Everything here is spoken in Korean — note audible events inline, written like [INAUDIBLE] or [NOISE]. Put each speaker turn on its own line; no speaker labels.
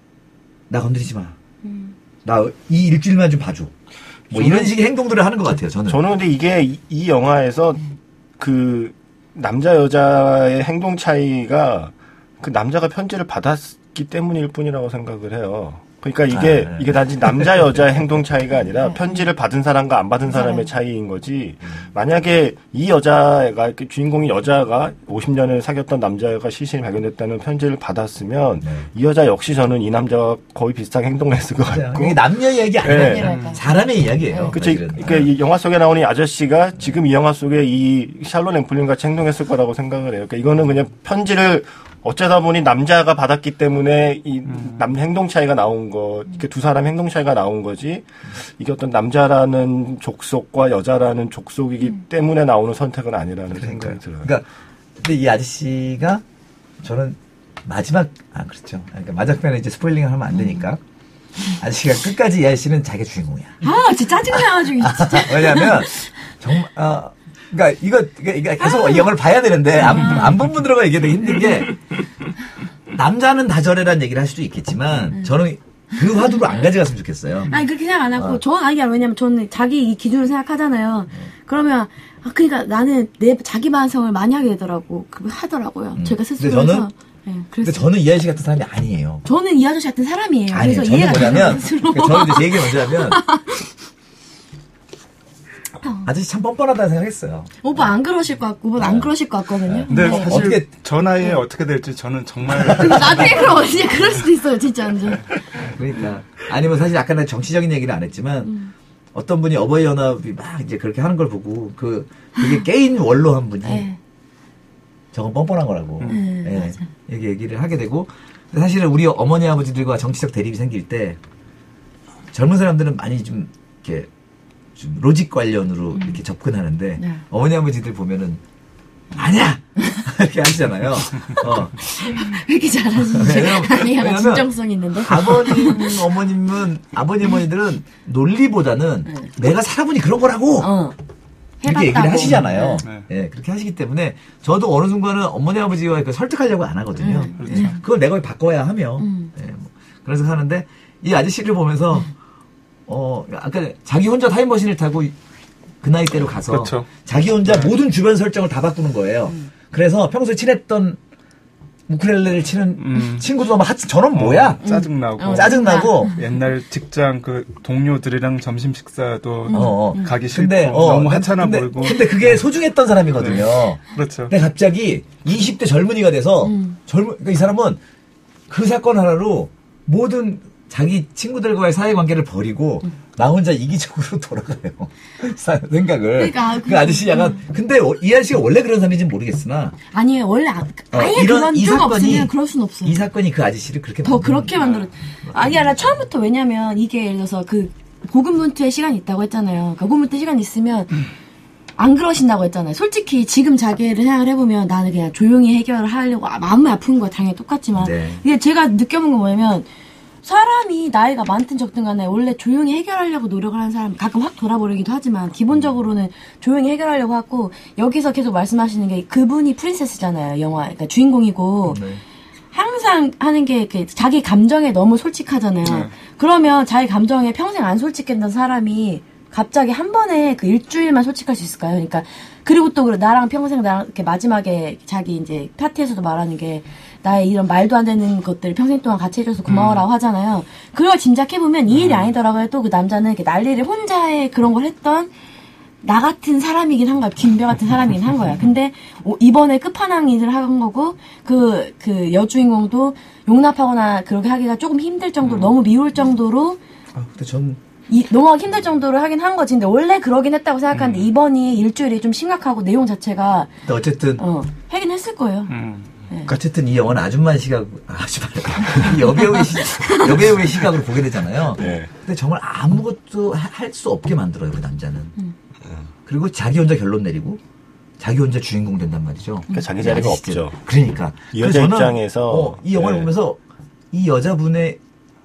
나 건드리지 마.
음.
나이 일주일만 좀 봐줘. 뭐
저는-
이런 식의 행동들을 하는 것 같아요. 저는.
저는 근데 이게 이, 이 영화에서 그 남자 여자의 행동 차이가 그 남자가 편지를 받았기 때문일 뿐이라고 생각을 해요. 그러니까 이게
아, 네.
이게 단지 남자 [LAUGHS] 여자의 행동 차이가 아니라 편지를 받은 사람과 안 받은 사람의
사람.
차이인 거지. 만약에 이 여자가 주인공이 여자가 50년을 사귀었던 남자가 시신이 발견됐다는 편지를 받았으면
네.
이 여자 역시 저는 이 남자가 거의 비슷하게 행동을 했을 것. 같고
이게 남녀 이야기 아니에요.
네.
사람의 이야기예요. 사실은.
그러니까 이 영화 속에 나오는 이 아저씨가 지금 이 영화 속에 이 샬론 앰플린 같이 행동했을 거라고 생각을 해요. 그러니까 이거는 그냥 편지를 어쩌다 보니 남자가 받았기 때문에 이남 행동 차이가 나온 거, 이렇게 두 사람 행동 차이가 나온 거지. 이게 어떤 남자라는 족속과 여자라는 족속이기 때문에 나오는 선택은 아니라는 생각이 들어요.
그러니까 근데 이 아저씨가 저는 마지막 아 그렇죠. 그러니까 마지막 편에 이제 스포일링을 하면 안 되니까 아저씨가 끝까지 이 아저씨는 자기가 주인공이야.
아 진짜 짜증나가지고 진짜. [LAUGHS]
왜냐하면 정말 아 그러니까 이거 이거 계속 이 영화를 봐야 되는데 안본 분들과 얘기하기 힘든 게 남자는 다 저래란 얘기를 할 수도 있겠지만 저는 그 화두로 안 가져갔으면 좋겠어요.
아니 그렇게 생각 안 하고
어.
저는 아니 왜냐면 저는 자기 이 기준을 생각하잖아요. 그러면 아 그러니까 나는 내 자기 반성을 많이 하게 되더라고. 그 하더라고요. 제가 스스로
음. 근데 저는-.
네,
근데 저는 이 아저씨 같은 사람이 아니에요.
저는 이 아저씨 같은 사람이에요.
아니에요.
그래서
저는
이해가
뭐냐면. 그러니까 저는 이제 제 얘기가 뭐냐면 [LAUGHS] 아저씨 참 뻔뻔하다는 생각했어요.
오빠 안 그러실 것 같고 오빠 안 그러실 것 같거든요.
근데
네.
사실
어떻게-
저 나이에 어떻게 될지 저는 정말 [LAUGHS]
나중에 그럼 이제 그럴 수도 있어요, 진짜 완전.
그러니까 아니면 사실 아까 나 정치적인 얘기를 안 했지만 어떤 분이 어버이 연합이 막 이제 그렇게 하는 걸 보고 그 그게 게임 원로 한 분이
네.
저건 뻔뻔한 거라고
네,
예. 이렇게 얘기를 하게 되고 사실은 우리 어머니 아버지들과 정치적 대립이 생길 때 젊은 사람들은 많이 좀 이렇게 좀 로직 관련으로 이렇게 접근하는데
네.
어머니 아버지들 보면은 아니야 [LAUGHS] 이렇게 하시잖아요. 어.
왜 이렇게 잘하시지?
왜냐면-
아니야, 진정성 있는데.
아버님 어머님은 아버님 어머니들은 논리보다는 내가 살아보니 그런 거라고
어.
이렇게 얘기를. 하시잖아요.
네.
예, 그렇게 하시기 때문에 저도 어느 순간은 어머니 아버지와 그 설득하려고 안 하거든요.
음,
예, 그걸 내가 왜 바꿔야 하며.
음.
예, 뭐. 그래서 하는데 이 아저씨를 보면서 어 아까 자기 혼자 타임머신을 타고 그 나이대로 가서
그렇죠.
자기 혼자 모든 주변 설정을 다 바꾸는 거예요. 그래서 평소에 친했던 우크렐레를 치는
음.
친구도 막 하트 저런 뭐야?
짜증나고
어,
짜증나고
옛날 직장 그 동료들이랑 점심 식사도
어, 어.
가기 싫고
근데 어,
너무
나-
하찮아
근데,
보이고
근데 그게 소중했던 사람이거든요. [LAUGHS]
그렇죠.
근데 갑자기 20대 젊은이가 돼서
음.
젊은 그러니까 이 사람은 그 사건 하나로 모든 자기 친구들과의 사회관계를 버리고 나 혼자 이기적으로 [LAUGHS] 돌아가요 사- 생각을
그러니까
그 아저씨 약간 근데 어- 이 아저씨가 원래 그런 사람인지 는 모르겠으나
아니에요. 원래 아,
어,
아예
이런-
그런
이 사건이-
없으면 그럴 순 없어요.
이 사건이 그 아저씨를 그렇게
더 그렇게 만들어. 아니, 아니라 처음부터 왜냐면 이게 예를 들어서 그 고군분투의 시간이 있다고 했잖아요. 그러니까 고군분투 시간이 있으면 안 그러신다고 했잖아요. 솔직히 지금 자기를 생각을 해보면 나는 그냥 조용히 해결을 하려고 아, 마음이 아픈 거야. 당연히 똑같지만.
네.
이게 제가 느껴본 건 뭐냐면 사람이 나이가 많든 적든 간에 원래 조용히 해결하려고 노력을 하는 사람 가끔 확 돌아버리기도 하지만 기본적으로는 조용히 해결하려고 하고 여기서 계속 말씀하시는 게 그분이 프린세스잖아요. 영화. 그러니까 주인공이고
네.
항상 하는 게 이렇게 자기 감정에 너무 솔직하잖아요.
네.
그러면 자기 감정에 평생 안 솔직했던 사람이 갑자기 한 번에 그 일주일만 솔직할 수 있을까요? 그러니까 그리고 또 나랑 평생 나랑 이렇게 마지막에 자기 이제 파티에서도 말하는 게 나의 이런 말도 안 되는 것들을 평생 동안 같이 해줘서 고마워라고 하잖아요. 그걸 짐작해 보면 이 일이 아니더라고요. 또 그 남자는 이렇게 난리를 혼자의 그런 걸 했던 나 같은 사람이긴 한 거야. 김배 같은 사람이긴 한 거야. 근데 오- 이번에 끝판왕 일을 한 거고 그, 그 여주인공도 용납하거나 그렇게 하기가 조금 힘들 정도로 너무 미울 정도로
아, 근데 전
이, 넘어가기 힘들 정도로 하긴 한 거지. 근데 원래 그러긴 했다고 생각하는데 이번이 일주일이 좀 심각하고 내용 자체가
근데 어쨌든
어, 하긴 했을 거예요.
음.
어쨌든 이 영화는 아줌마 시각 아줌마 이 여배우의 시 [LAUGHS] 여배우의 시각으로 보게 되잖아요.
네.
근데 정말 아무것도 할 수 없게 만들어요 그 남자는. 그리고 자기 혼자 결론 내리고 자기 혼자 주인공 된단 말이죠.
그러니까 자기 자리가. 없죠.
그러니까
이 여자
저는,
입장에서,
어, 이 영화를
네.
보면서 이 여자분의